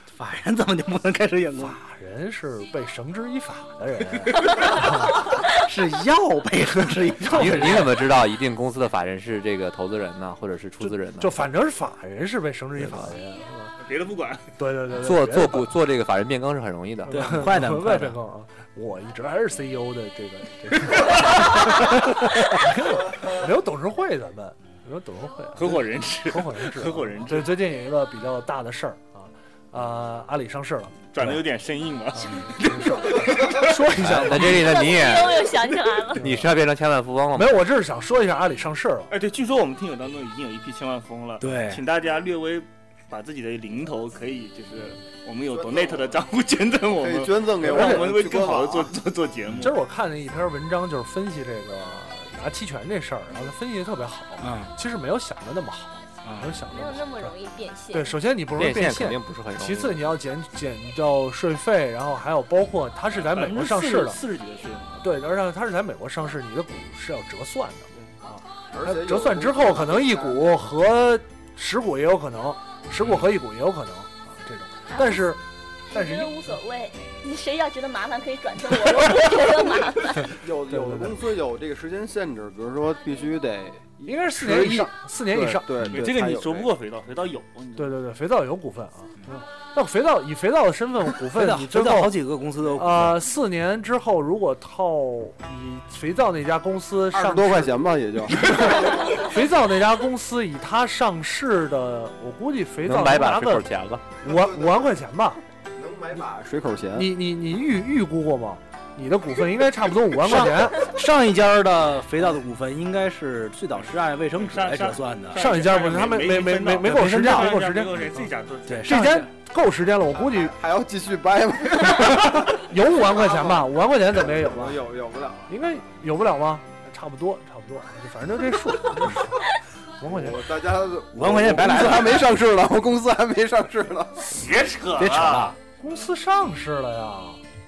法人怎么就不能开除员 工？法人是被绳之以法的人，啊 是要被合适一你你怎么知道一定公司的法人是这个投资人呢，或者是出资人呢？就反正是法人是被绳之以法的人。啊别的不管。对对对对，做别做股管做这个法人变更是很容易的。 对很快的很外快的变更啊！我一直还是 CEO 的这个，这 个没有董事会，咱们没有董事会啊，合伙人制合伙人制啊，合伙人制这最近有一个比较大的事儿啊，啊，阿里上市了，啊转的有点生硬 了。说一下哎在这里呢，你也哎 我又想起来了，你是要变成千万富翁了吗没？有，我这是想说一下阿里上市了。哎，对，据说我们听友当中已经有一批千万富翁了。对请大家略微把自己的零头可以就是我们有 donate 的账户捐赠我可以们，捐赠给让我我们们为去更好的官网做做做节目。今儿我看了一篇文章，就是分析这个拿期权这事儿，然后他分析的特别好，嗯啊其实没有想的那么好，没有啊！想的没有那么容易变现。对，首先你不容易变变现现肯，定不是很容易。其次，你要减减掉税费，然后还有包括它是在美国上市的，四十几的税，对，而且它是在美国上市，你的股是要折算的啊。而且有折算之后，可能一股和十股也有可能，十股和一股也有可能啊，这种。但是，但是觉一得无所谓，你谁要觉得麻烦可以转赠我，我不觉得麻烦。有对对有的对公司有这个时间限制，比如说必须得应该是四年以上十，四年以上。对对，这才个有你说不过肥皂，肥皂有。你知对道吗，对对，肥皂有股份啊。那肥皂以肥皂的身份股份肥，皂你最肥皂好后几个公司都有股份呃四年之后，如果套以肥皂那家公司二十上多块市，钱吧，也就肥皂那家公司以它上市的，我估计肥能皂买把拿这口个钱了。五万五万块钱吧。 能买把水口钱。你你你预预估过吗？你的股份应该差不多五万块钱。上一家的肥皂的股份应该是最早是按卫生纸来折算的，上一家不是他们没没没没够时间，没够时间。这家做对，这上一间够时间了，我估计还要继续掰吗？有五万块钱吧，五万块钱怎么也有吧？ 有有不了。应该有不了吗？差不多，差不多，反正就这数，这数五万块钱。我大家五万块钱也白来我公司了，还没上市呢，我公司还没上市呢。别扯别扯了，公司上市了呀？